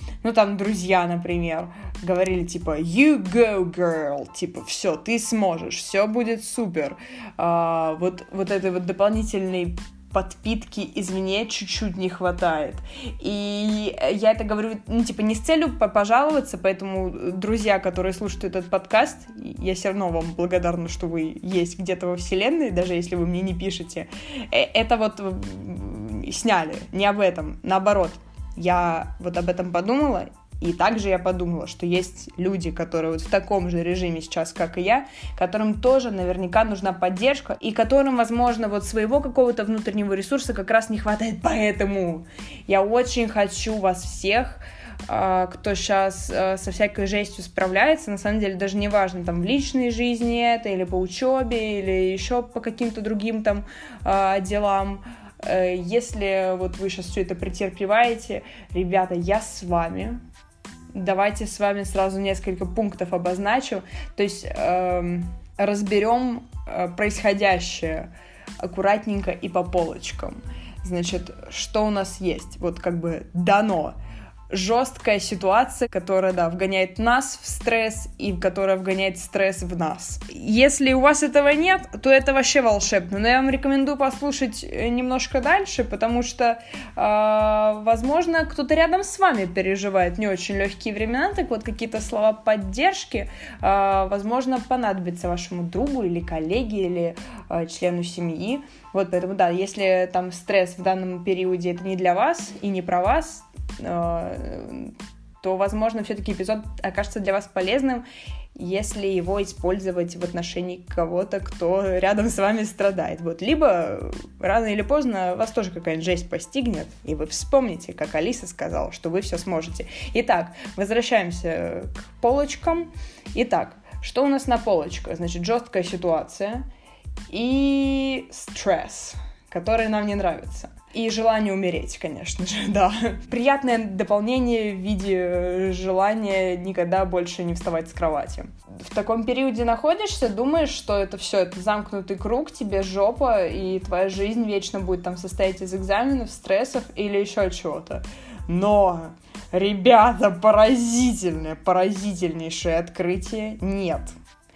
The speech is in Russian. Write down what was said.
ну там друзья, например, говорили типа you go girl, типа все, ты сможешь, все будет супер. А, вот вот этой вот дополнительной подпитки извне чуть-чуть не хватает. И я это говорю, ну, типа, не с целью пожаловаться, поэтому, друзья, которые слушают этот подкаст, я все равно вам благодарна, что вы есть где-то во вселенной, даже если вы мне не пишете. Э, это вот сняли, не об этом, наоборот. Я вот об этом подумала, и также я подумала, что есть люди, которые вот в таком же режиме сейчас, как и я, которым тоже наверняка нужна поддержка, и которым, возможно, вот своего какого-то внутреннего ресурса как раз не хватает. Поэтому я очень хочу вас всех а, кто сейчас а, со всякой жестью справляется, на самом деле даже не важно, там, в личной жизни это, или по учебе, или еще по каким-то другим там а, делам, э, если вот вы сейчас все это претерпеваете, ребята, я с вами, давайте с вами сразу несколько пунктов обозначу. То есть эм, разберем э, происходящее аккуратненько и по полочкам. Значит, что у нас есть? Вот как бы дано жесткая ситуация, которая, да, вгоняет нас в стресс и которая вгоняет стресс в нас. Если у вас этого нет, то это вообще волшебно. Но я вам рекомендую послушать э, немножко дальше, потому что, э, возможно, кто-то рядом с вами переживает не очень легкие времена, так вот какие-то слова поддержки, э, возможно, понадобятся вашему другу или коллеге или э, члену семьи. Вот поэтому, да, если там стресс в данном периоде это не для вас и не про вас, то, возможно, все-таки эпизод окажется для вас полезным, если его использовать в отношении кого-то, кто рядом с вами страдает. Вот. Либо рано или поздно вас тоже какая-нибудь жесть постигнет, и вы вспомните, как Алиса сказала, что вы все сможете. Итак, возвращаемся к полочкам. Итак, что у нас на полочках? Значит, жесткая ситуация и стресс, который нам не нравится. И желание умереть, конечно же, да. Приятное дополнение в виде желания никогда больше не вставать с кровати. В таком периоде находишься, думаешь, что это все, это замкнутый круг, тебе жопа, и твоя жизнь вечно будет там состоять из экзаменов, стрессов или еще чего-то. Но, ребята, поразительное, поразительнейшее открытие нет.